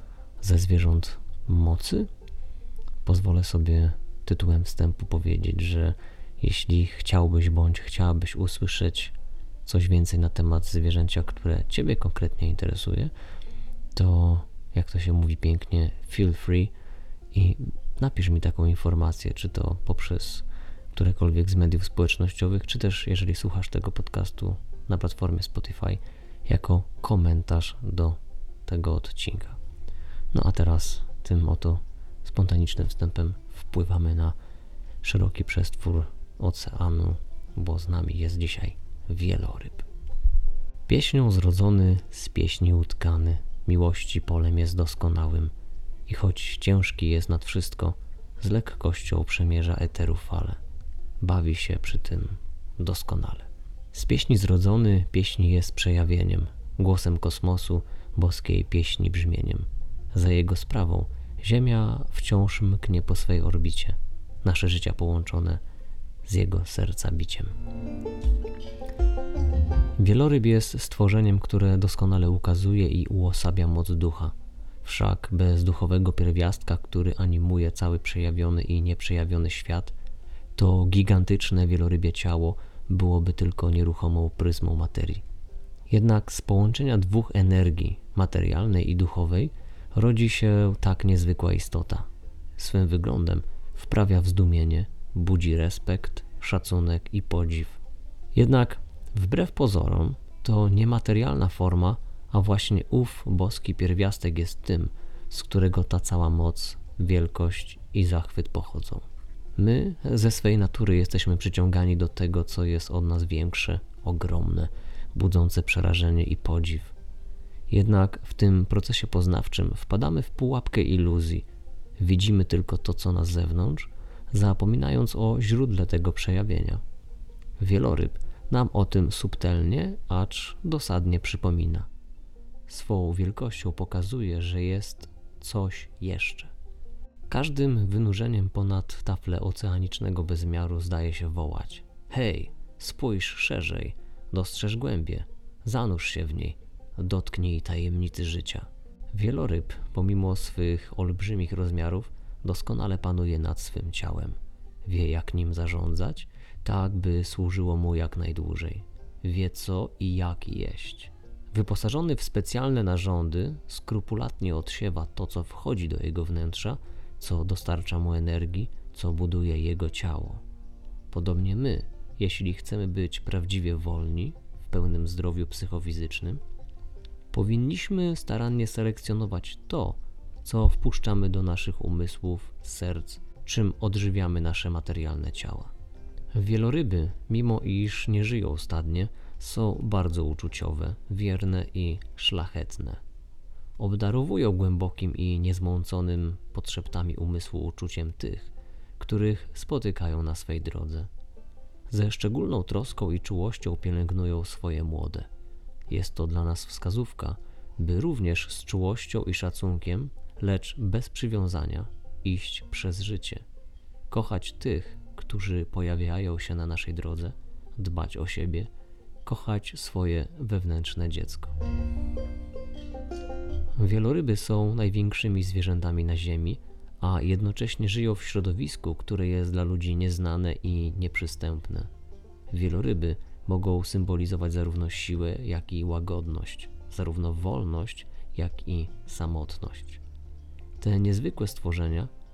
ze zwierząt mocy, pozwolę sobie tytułem wstępu powiedzieć, że jeśli chciałbyś bądź chciałabyś usłyszeć coś więcej na temat zwierzęcia, które Ciebie konkretnie interesuje, to jak to się mówi pięknie, feel free i napisz mi taką informację, czy to poprzez którekolwiek z mediów społecznościowych, czy też jeżeli słuchasz tego podcastu na platformie Spotify, jako komentarz do tego odcinka. No a teraz tym oto spontanicznym wstępem wpływamy na szeroki przestwór oceanu, bo z nami jest dzisiaj wieloryb. Pieśnią zrodzony, z pieśni utkany, miłości polem jest doskonałym i choć ciężki jest nad wszystko, z lekkością przemierza eteru fale. Bawi się przy tym doskonale. Z pieśni zrodzony, pieśni jest przejawieniem, głosem kosmosu, boskiej pieśni brzmieniem. Za jego sprawą Ziemia wciąż mknie po swej orbicie, nasze życia połączone z jego serca biciem. Wieloryb jest stworzeniem, które doskonale ukazuje i uosabia moc ducha. Wszak bez duchowego pierwiastka, który animuje cały przejawiony i nieprzejawiony świat, to gigantyczne wielorybie ciało byłoby tylko nieruchomą pryzmą materii. Jednak z połączenia dwóch energii, materialnej i duchowej, rodzi się tak niezwykła istota. Swym wyglądem wprawia w zdumienie, budzi respekt, szacunek i podziw. Jednak wbrew pozorom to niematerialna forma, a właśnie ów boski pierwiastek jest tym, z którego ta cała moc, wielkość i zachwyt pochodzą. My ze swej natury jesteśmy przyciągani do tego, co jest od nas większe, ogromne, budzące przerażenie i podziw. Jednak w tym procesie poznawczym wpadamy w pułapkę iluzji. Widzimy tylko to, co na zewnątrz, zapominając o źródle tego przejawienia. Wieloryb nam o tym subtelnie, acz dosadnie przypomina. Swą wielkością pokazuje, że jest coś jeszcze. Każdym wynurzeniem ponad taflę oceanicznego bezmiaru zdaje się wołać: Hej, spójrz szerzej, dostrzeż głębie, zanurz się w niej, dotknij tajemnicy życia. Wieloryb, pomimo swych olbrzymich rozmiarów, doskonale panuje nad swym ciałem. Wie, jak nim zarządzać, tak by służyło mu jak najdłużej. Wie, co i jak jeść. Wyposażony w specjalne narządy, skrupulatnie odsiewa to, co wchodzi do jego wnętrza, co dostarcza mu energii, co buduje jego ciało. Podobnie my, jeśli chcemy być prawdziwie wolni, w pełnym zdrowiu psychofizycznym, powinniśmy starannie selekcjonować to, co wpuszczamy do naszych umysłów, serc, czym odżywiamy nasze materialne ciała. Wieloryby, mimo iż nie żyją stadnie, są bardzo uczuciowe, wierne i szlachetne. Obdarowują głębokim i niezmąconym podszeptami umysłu uczuciem tych, których spotykają na swej drodze. Ze szczególną troską i czułością pielęgnują swoje młode. Jest to dla nas wskazówka, by również z czułością i szacunkiem, lecz bez przywiązania, iść przez życie, kochać tych, którzy pojawiają się na naszej drodze, dbać o siebie, kochać swoje wewnętrzne dziecko. Wieloryby są największymi zwierzętami na Ziemi, a jednocześnie żyją w środowisku, które jest dla ludzi nieznane i nieprzystępne. Wieloryby mogą symbolizować zarówno siłę, jak i łagodność, zarówno wolność, jak i samotność. Te niezwykłe stworzenia